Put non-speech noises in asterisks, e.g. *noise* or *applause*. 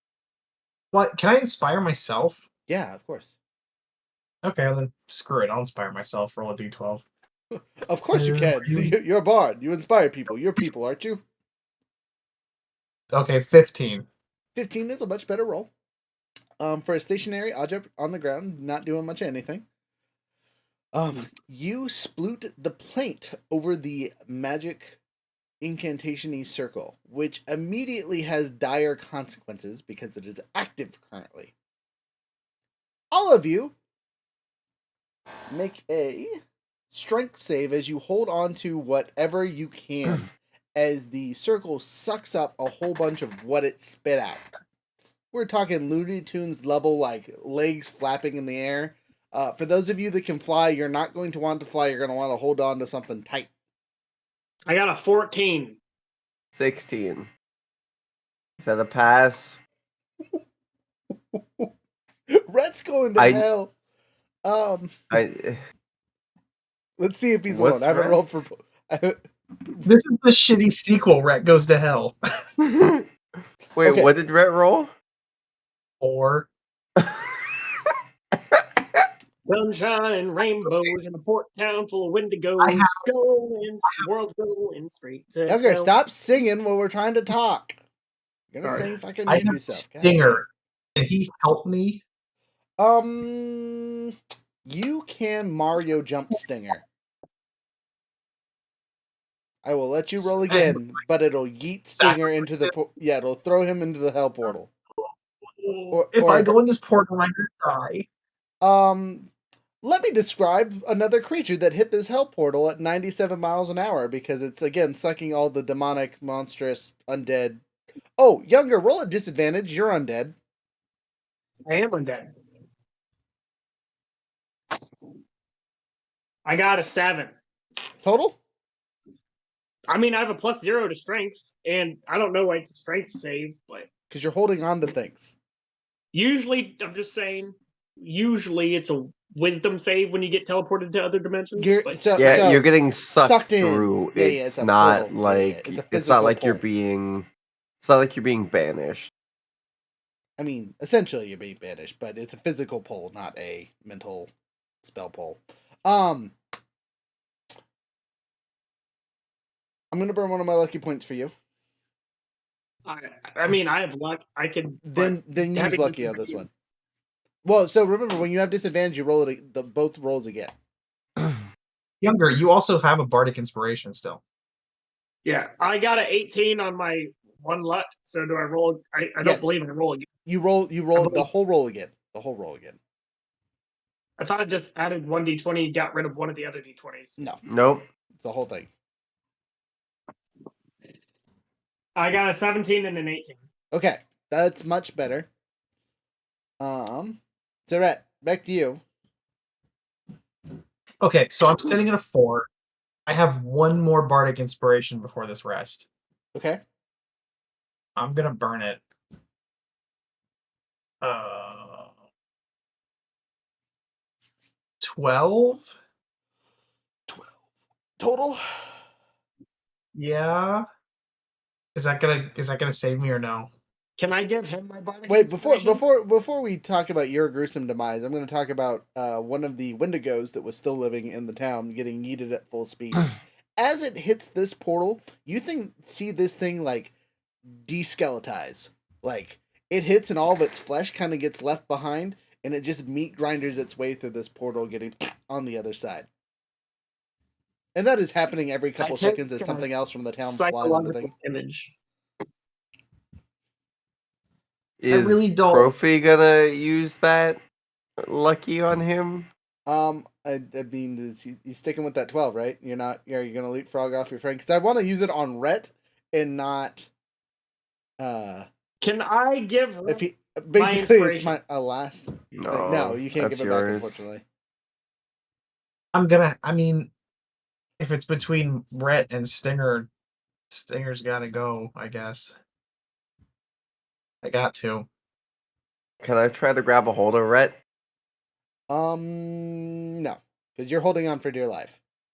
What? Can I inspire myself? Yeah, of course. Okay, then screw it. I'll inspire myself. Roll a d12. Of course you Uh, can. you- You- *laughs* You're a bard. You inspire people. You're people, aren't you? Okay, 15. 15 is a much better roll. Um, for a stationary object on the ground, not doing much of anything. Um, you sploot the plaint over the magic incantation circle, which immediately has dire consequences because it is active currently. All of you make a strength save as you hold on to whatever you can as the circle sucks up a whole bunch of what it spit out. We're talking Looney Tunes level, like legs flapping in the air. Uh, for those of you that can fly, you're not going to want to fly. You're going to want to hold on to something tight. *laughs* I got a 14. Sixteen. Is that a pass? Rhett's going to I- hell. Um, *laughs* I let's see if he's What's alone. I haven't rolled for. Rhett's? *laughs* I, This is the shitty sequel, Ret Goes to Hell. *laughs* Wait, Okay. what did Rhett roll? Or Sunshine and rainbows in a port town full of wendigos. I have- Going, world going straight to okay, hell. stop singing while we're trying to talk. You're gonna Sorry. sing fucking I name have yourself. God Stinger. Did he help me? Um, you can Mario jump stinger. I will let you roll And- again, but it'll yeet Stinger into the por- yeah, it'll throw him into the hell portal. Or- if or- I go in this portal, I'm gonna die. Um, let me describe another creature that hit this hell portal at 97 miles an hour because it's again sucking all the demonic, monstrous, undead. Oh, younger, roll at disadvantage. You're undead. I am undead. I got a seven. Total. I mean, I have a plus zero to strength, and I don't know why it's a strength save, but Because you're holding on to things. usually, I'm just saying, usually it's a wisdom save when you get teleported to other dimensions. You're, but so, yeah, so- you're getting sucked, sucked in. through. Yeah, yeah, it's, it's a not portal. Yeah, yeah, like it's a it's, physical not like you're portal. being it's not like you're being banished. I mean, essentially you're being banished, but it's a physical pull, not a mental spell pull. Um I'm gonna burn one of my lucky points for you. I, I mean, I have luck. I could Then then use having lucky on this one. Well, so remember when you have disadvantage, you roll it the both rolls again. Younger, you also have a bardic inspiration still. yeah, I got a 18 on my one luck. So do I roll? I, I don't Yes. believe I roll again. You roll you roll the believe- whole roll again. The whole roll again. I thought I just added one d20, got rid of one of the other d20s. No, Nope. it's the whole thing. I got a 17 and an 18. Okay, that's much better. Um, Zaret, back to you. Okay, so I'm sitting at a four. I have one more bardic inspiration before this rest. Okay, I'm gonna burn it. Uh, twelve. total. Yeah. Is that gonna is that gonna save me or no? Can I give him my bardic Wait, before inspiration? before before we talk about your gruesome demise, I'm going to talk about uh, one of the Wendigos that was still living in the town, getting yeeted at full speed. As it hits this portal, you think see this thing like deskeletize, like it hits and all of its flesh kind of gets left behind, and it just meat grinders its way through this portal, getting *clears throat* on the other side. And that is happening every couple take seconds as a something else from the town flies on the thing. psychological image. Is really don't- Profi gonna use that lucky on him? Um, I, I mean, is he, he's sticking with that twelve, right? You're not. Are you gonna leapfrog off your friend? Because I want to use it on Rhett and not. Uh, Can I give if he basically it's inspiration. my uh, last. like, No, no, you can't that's give it back. yours. Unfortunately, I'm gonna. I mean, if it's between Rhett and Stinger, Stinger's gotta go. I guess. I got to. Can I try to grab a hold of Rhett? um, no, because you're holding on for dear life.